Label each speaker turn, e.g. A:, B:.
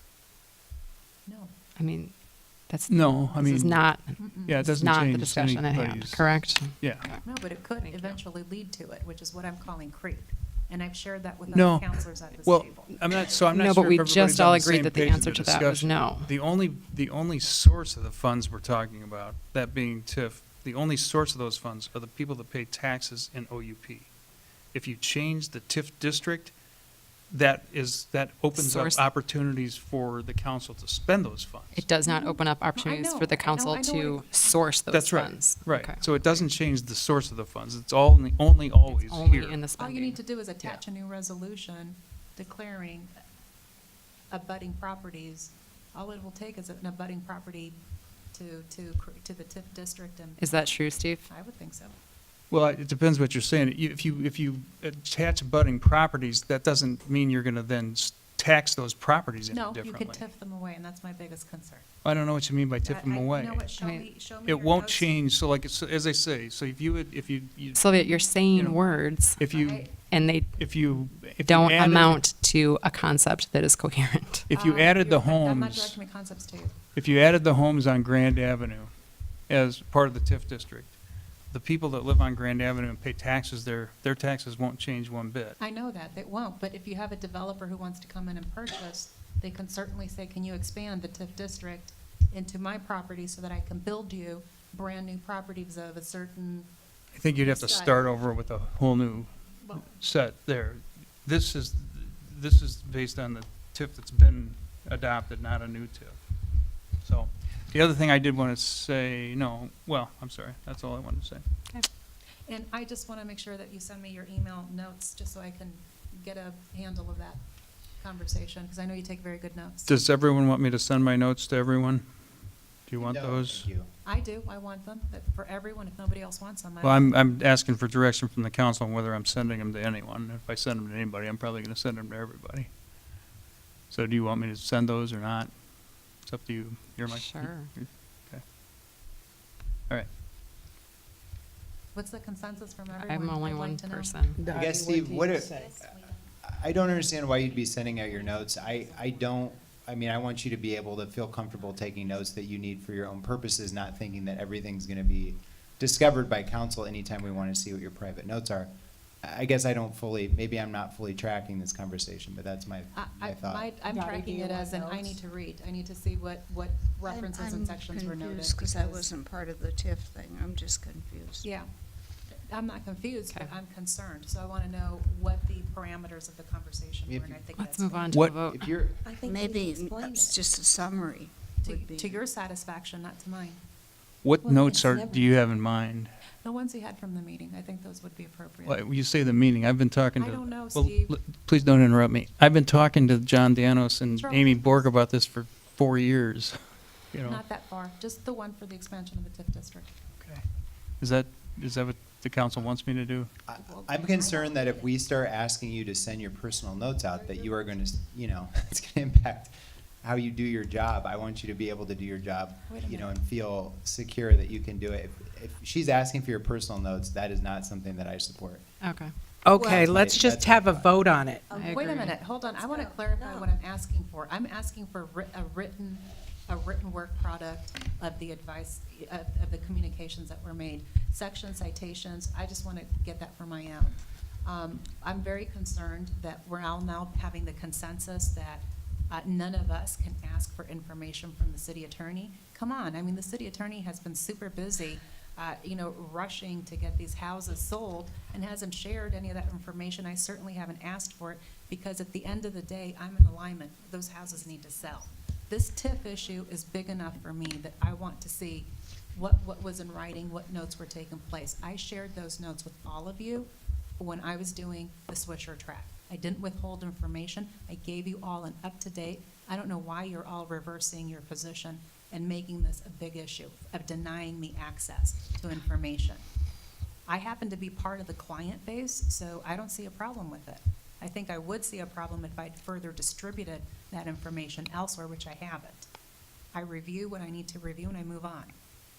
A: No.
B: I mean, that's, this
C: No, I
B: is
C: mean,
B: not,
C: yeah, it
B: it's
C: doesn't
B: not the
C: change
B: discussion at hand,
C: anybody's-
B: correct?
C: Yeah.
A: No, but it could
B: Thank you.
A: eventually lead to it, which is what I'm calling creep. And I've shared that with
C: No.
A: other counselors at this
C: Well,
A: table.
C: I'm not, so I'm
B: No,
C: not
B: but
C: sure if
B: we
C: everybody's
B: just
C: on
B: all
C: the
B: agreed
C: same
B: that the
C: page of
B: answer to that was
C: discussion.
B: no.
C: The only, the only source of the funds we're talking about, that being TIF, the only source of those funds are the people that pay taxes in OUP. If you change the TIF district, that is, that opens up
B: Source-
C: opportunities for the council to spend those funds.
B: It does not open up opportunities
A: know,
B: for the
A: I know,
B: council
A: I know
B: to
A: what
B: source those
C: That's right,
B: funds.
C: Right,
B: Okay.
C: so it doesn't change the source of the funds, it's all, only- only always
B: Only
C: here.
B: in the
A: All you need to
B: spending.
A: do is attach a new resolution declaring abutting properties. All it will take is an abutting property to, to, cr- to the TIF district and
B: Is that true, Steve?
A: I would think so.
C: Well, it depends what you're saying. You- If you, if you attach budding properties, that doesn't mean you're gonna then s- tax those properties any
A: No, you could
C: differently.
A: TIF them away and that's my biggest concern.
C: I don't know what you mean by
A: I-
C: tip them
A: I- you
C: away.
A: know what, show
B: I mean,
A: me- show me
C: It
A: your
C: won't
A: notes.
C: change, so like, it's- as I say, so if you, would- if you, you-
B: Sylvia, you're saying
C: know,
B: words
C: if you,
A: I-
B: and they
C: if you. if you
B: don't
C: added-
B: amount to a concept that is coherent.
C: If you
A: Um,
C: added the
A: you're correct. I'm not
C: homes,
A: directing my concepts to you.
C: if you added the homes on Grand Avenue as part of the TIF district, the people that live on Grand Avenue and pay taxes there, their taxes won't change one bit.
A: I know that, it won't, but if you have a developer who wants to come in and purchase, they can certainly say, can you expand the TIF district into my property so that I can build you brand-new properties of a certain,
C: I think you'd have to
A: That's right.
C: start over with a whole new
A: well,
C: set there. This is, this is based on the TIF that's been adopted, not a new TIF. So, the other thing I did want to say, no, well, I'm sorry, that's all I wanted to say.
A: and I just want to make sure that you send me your email notes, just so I can get a handle of that conversation, because I know you take very good notes.
C: Does everyone want me to send my notes to everyone? Do you want
D: No,
C: those?
D: thank you.
A: I do, I want them, but for everyone, if nobody else wants them,
C: Well,
A: I,
C: I'm, I'm asking for direction from the council on whether I'm sending them to anyone. If I send them to anybody, I'm probably going to send them to everybody. So do you want me to send those or not? It's up to you. You're my.
B: Sure.
C: Okay. All right.
A: what's the consensus from everyone?
B: I'm only
A: I'd like
B: one
A: to know.
B: person.
D: I guess, Steve, what, if- I don't understand why you'd be sending out your notes. I, I don't, I mean, I want you to be able to feel comfortable taking notes that you need for your own purposes, not thinking that everything's gonna be discovered by council anytime we wanna see what your private notes are. I I guess I don't fully, maybe I'm not fully tracking this conversation, but that's my,
A: I,
D: my
A: I, my,
D: thought.
A: I'm
E: Dottie, do
A: tracking
E: you
A: it
E: want
A: as, an I need
E: notes?
A: to read, I need to see what, what references and sections were noted.
E: Because that wasn't part of the TIF thing, I'm just confused.
A: Yeah, I'm not confused, but
B: Okay.
A: I'm concerned, so I wanna know what the parameters of the conversation
D: I
A: were,
D: mean, if
A: and I think that's.
B: Let's move on to
C: What-
B: the vote.
D: If you're,
F: I think they
E: Maybe
F: need to explain
E: it's
F: it.
E: just a summary
A: To,
E: would be.
A: to your satisfaction, not to mine.
C: What
F: Well,
C: notes
F: it's
C: are,
F: never-
C: do you have in mind?
A: The ones he had from the meeting, I think those would be appropriate.
C: Well, you say the meeting, I've been talking
A: I
C: to.
A: don't know,
C: well,
A: Steve.
C: l- Please don't interrupt me. I've been talking to John Danos and
A: Sure.
C: Amy Borg about this for four years, you know.
A: Not that far, just the one for the expansion of the TIF district.
C: Okay. Is that, is that what the council wants me to do?
D: I- I'm concerned that if we start asking you to send your personal notes out, that you are gonna, s- you know, it's gonna impact how you do your job. I want you to be able to do your job,
A: Wait a
D: you know,
A: minute.
D: and feel secure that you can do it. If- If she's asking for your personal notes, that is not something that I support.
B: Okay.
G: Okay,
D: Well-
G: let's just have a vote on it.
B: I
A: Um, Wait a
B: agree.
A: minute, hold on, I wanna
F: go.
A: clarify
F: No.
A: what I'm asking for. I'm asking for writ- a written, a written work product of the advice, of, of the communications that were made, section citations, I just wanna get that for my own. Um, I'm very concerned that we're all now having the consensus that, uh, none of us can ask for information from the city attorney. Come on, I mean, the city attorney has been super busy, uh, you know, rushing to get these houses sold and hasn't shared any of that information. I certainly haven't asked for it because at the end of the day, I'm in alignment. Those houses need to sell. This TIF issue is big enough for me that I want to see what, what was in writing, what notes were taking place. I shared those notes with all of you when I was doing the Swisher track. I didn't withhold information. I gave you all an up-to-date. I don't know why you're all reversing your position and making this a big issue of denying me access to information. I happen to be part of the client base, so I don't see a problem with it. I think I would see a problem if I'd further distributed that information elsewhere, which I haven't. I review what I need to review and I move on.